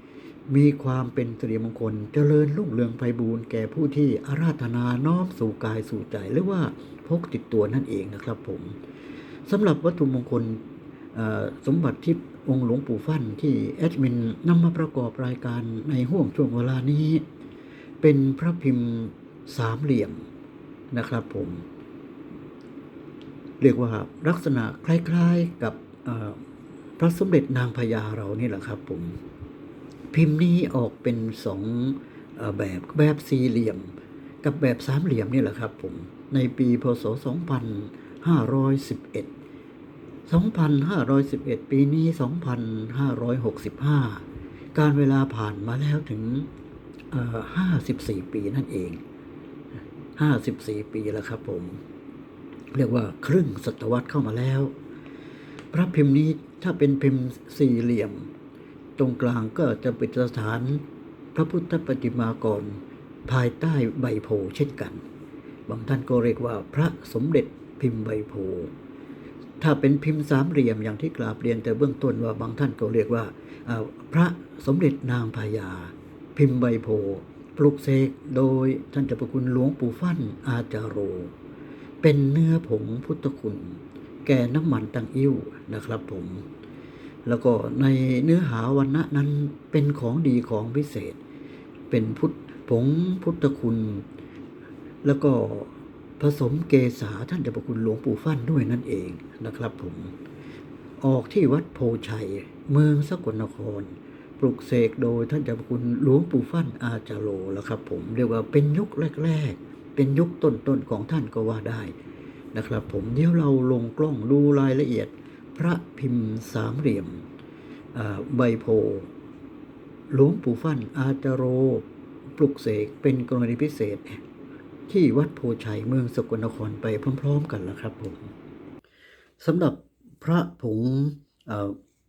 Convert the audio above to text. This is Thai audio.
มีความเป็นสิริมงคลเจริญรุ่งเรืองไพบูรณ์แก่ผู้ที่อาราธนาน้อมสู่กายสู่ใจหรือว่าพกติดตัวนั่นเองนะครับผมสำหรับวัตถุมงคลสมบัติที่องค์หลวงปู่ฟั่นที่แอดมินนำมาประกอบรายการในห่วงช่วงเวลานี้ เป็นพระพิมพ์สามเหลี่ยมนะครับผม เรียกว่าลักษณะคล้ายๆกับพระสมเด็จนางพญาเรานี่แหละครับผม พิมพ์นี้ออกเป็นสองแบบแบบสี่เหลี่ยม กับแบบสามเหลี่ยมนี่แหละครับผมในปีพศ 2511 2,511 ปีนี้ 2,565 การเวลาผ่านมาแล้วถึง 54 ปีนั่นเอง 54 ปีแล้วครับผม เรียกว่าครึ่งศตวรรษเข้ามาแล้ว พระพิมพ์นี้ถ้าเป็นพิมพ์สี่เหลี่ยม ตรงกลางก็จะเป็นสถานพระพุทธปฏิมากร ภายใต้ใบโพเช่นกัน บางท่านก็เรียกว่าพระสมเด็จพิมพ์ใบโพถ้าเป็นพิมพ์สามเหลี่ยมอย่างที่กราบเรียนแต่เบื้องต้นว่าบางท่านก็เรียกว่าพระสมเด็จนางพญาพิมพ์ใบโพปลุกเสกโดยท่านเจ้าประคุณหลวงปู่ฟั่นอาจารโร เป็นเนื้อผงพุทธคุณ แก่น้ำมันตังอิ่วนะครับผม แล้วก็ในเนื้อหาวันณะนั้นเป็นของดีของพิเศษ เป็นพุทธผงพุทธคุณ แล้วก็ผสมเกษาท่านเจ้าประคุณหลวงปู่ฟั่นด้วยนั่นเองนะครับผม ออกที่วัดโพชัย เมืองสกลนคร ปลุกเสกโดยท่านเจ้าประคุณหลวงปู่ฟั่นอาจารโลแล้วครับ ผมเรียกว่าเป็นยุคแรก ๆ เป็นยุคต้นๆของท่านก็ว่าได้นะครับ ผมเดี๋ยวเราลงกล้องดูรายละเอียด พระพิมพ์สามเหลี่ยมใบโพหลวงปู่ฟั่นอาจารโร ปลุกเสกเป็นกรณีพิเศษ ที่วัดโพชัยเมืองสกลนครไปพร้อม ๆ กันแล้วครับผมสำหรับพระผง